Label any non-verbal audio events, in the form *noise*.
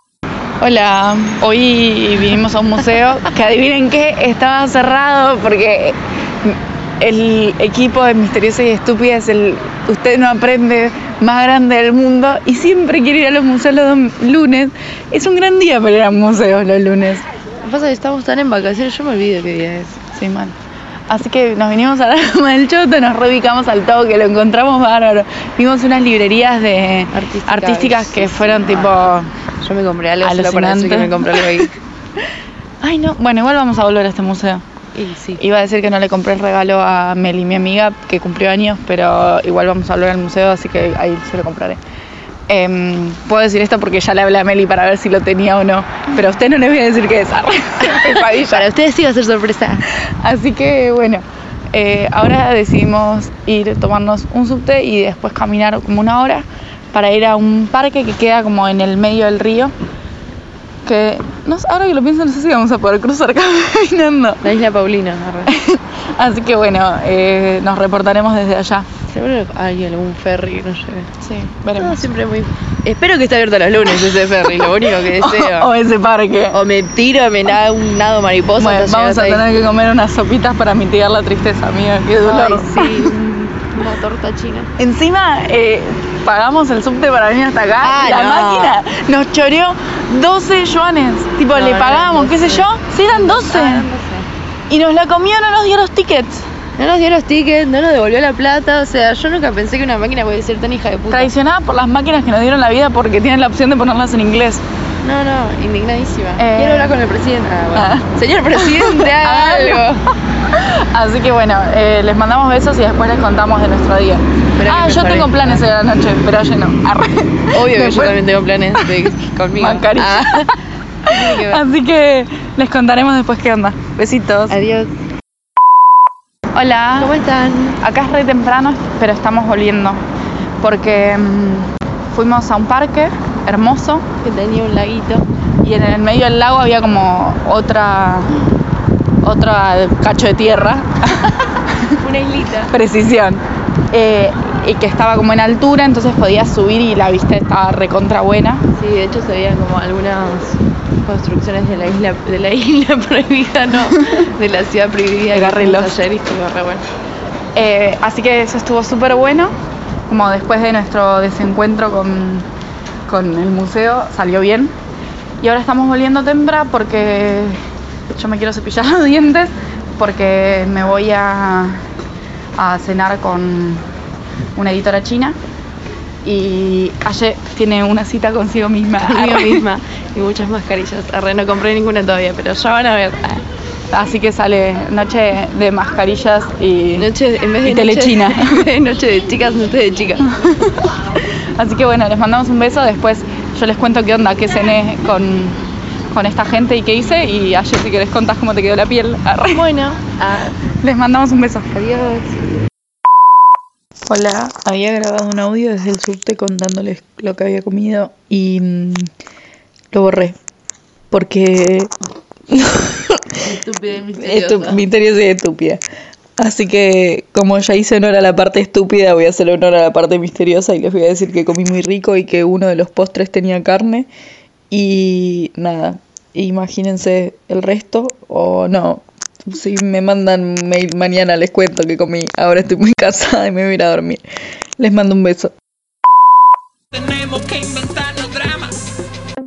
Hola, hoy vinimos a un museo que adivinen qué, estaba cerrado porque el equipo de Misteriosa y Estúpida es el Usted no aprende más grande del mundo y siempre quiere ir a los museos los dom- lunes. Es un gran día para ir a museos los lunes. Lo que pasa es que estamos tan en vacaciones, yo me olvido qué día es. Sí, man. Así que nos vinimos a la *laughs* Loma del Choto, nos reubicamos al toque, lo encontramos bárbaro. Vimos unas librerías de Artísticas. Ah. artísticas que fueron tipo... Yo me compré algo solo para eso Alucinante. que me compré algo ahí. *laughs* Ay, no. Bueno, igual vamos a volver a este museo. *laughs* Y sí. Iba a decir que no le compré el regalo a Meli, mi amiga, que cumplió años, pero igual vamos a hablar al museo, así que ahí se lo compraré. Em, puedo decir esto porque ya le hablé a Meli para ver si lo tenía o no, pero a usted no le voy a decir que es *laughs* arre, es pavilla. Para ustedes sí va a ser sorpresa. Así que bueno, eh, ahora decidimos ir tomarnos un subte y después caminar como una hora para ir a un parque que queda como en el medio del río. Que no, sé, ahora que lo pienso, no sé si vamos a poder cruzar *laughs* caminando. La isla Paulina. arre. Así que bueno, eh, nos reportaremos desde allá. *laughs* Seguro hay algún ferry que no llegue. Sí, No, veremos. siempre muy... Espero que esté abierto los lunes ese ferry, lo único *laughs* que *laughs* o, o deseo. ese parque. O me tiro, me nado un nado mariposa. Oh. Bueno, hasta vamos a llegar tener hasta que comer unas sopitas para mitigar la tristeza, amiga. Qué ahí. dolor. Ay, sí, un- una torta china. Encima eh, pagamos el subte para venir hasta acá. Ah, la no. máquina nos choreó 12 yuanes. Tipo, No, le no, pagamos, qué sé 12. yo. Sí, eran 12. Ah, no sé. Y nos la comió, no nos dio los tickets. No nos dio los tickets, no nos devolvió la plata, o sea, yo nunca pensé que una máquina puede ser tan hija de puta. Traicionada por las máquinas que nos dieron la vida porque tienen la opción de ponerlas en inglés. No, no, indignadísima. Eh. Quiero hablar con el presidente. Ah, bueno. Ah. *laughs* Señor presidente, haga Haga algo. Así que bueno, eh, les mandamos besos y después les contamos de nuestro día. Pero ah, que yo mejore. tengo planes de la noche, pero ayer no. Arre. *laughs* Obvio que yo Después- también tengo planes de, conmigo. Mancari. *laughs* Ah. Tiene que ver. Así que les contaremos después qué onda. Besitos. Adiós. Hola. ¿Cómo están? Acá es re temprano, pero estamos volviendo. Porque mm, fuimos a un parque hermoso Que tenía un laguito. y en el medio del lago había como otra otra cacho de tierra, *laughs* *laughs* Una islita. precisión, eh, y que estaba como en altura, entonces podías subir y la vista estaba recontra buena. Sí, de hecho se veían como algunas construcciones de la isla, de la *laughs* isla prohibida, *laughs* no, de la ciudad prohibida. Era que reloj. fuimos Ayer y estuvo re *laughs* bueno. Eh, así que eso estuvo súper bueno. Como después de nuestro desencuentro con, con el museo, salió bien. Y ahora estamos volviendo temprano porque yo me quiero cepillar *laughs* los dientes porque me voy a, a cenar con una editora china. Y ayer tiene una cita consigo misma. Conmigo misma y muchas mascarillas. Arre, no compré ninguna todavía, pero ya van a ver. Ah. Así que sale noche de mascarillas y... Noche, en vez de Y telechina. noche- *laughs* en vez de noche de chicas, noche de *laughs* chicas. Así que bueno, les mandamos un beso. Después yo les cuento qué onda, qué cené con, con esta gente y qué hice. Y ayer, si querés, contás cómo te quedó la piel. *laughs* Arre. Bueno, Les mandamos un beso. adiós. Hola, había grabado un audio desde el subte contándoles lo que había comido y mm, lo borré. Porque Estúpida y Estu- misteriosa y estúpida. Así que, como ya hice honor a la parte estúpida, voy a hacer honor a la parte misteriosa y les voy a decir que comí muy rico y que uno de los postres tenía carne. Y nada, imagínense el resto o no. Si me mandan mail mañana les cuento que comí. Ahora estoy muy *laughs* cansada y me voy a ir a dormir. Les mando un beso. tenemos que inventarnos dramas.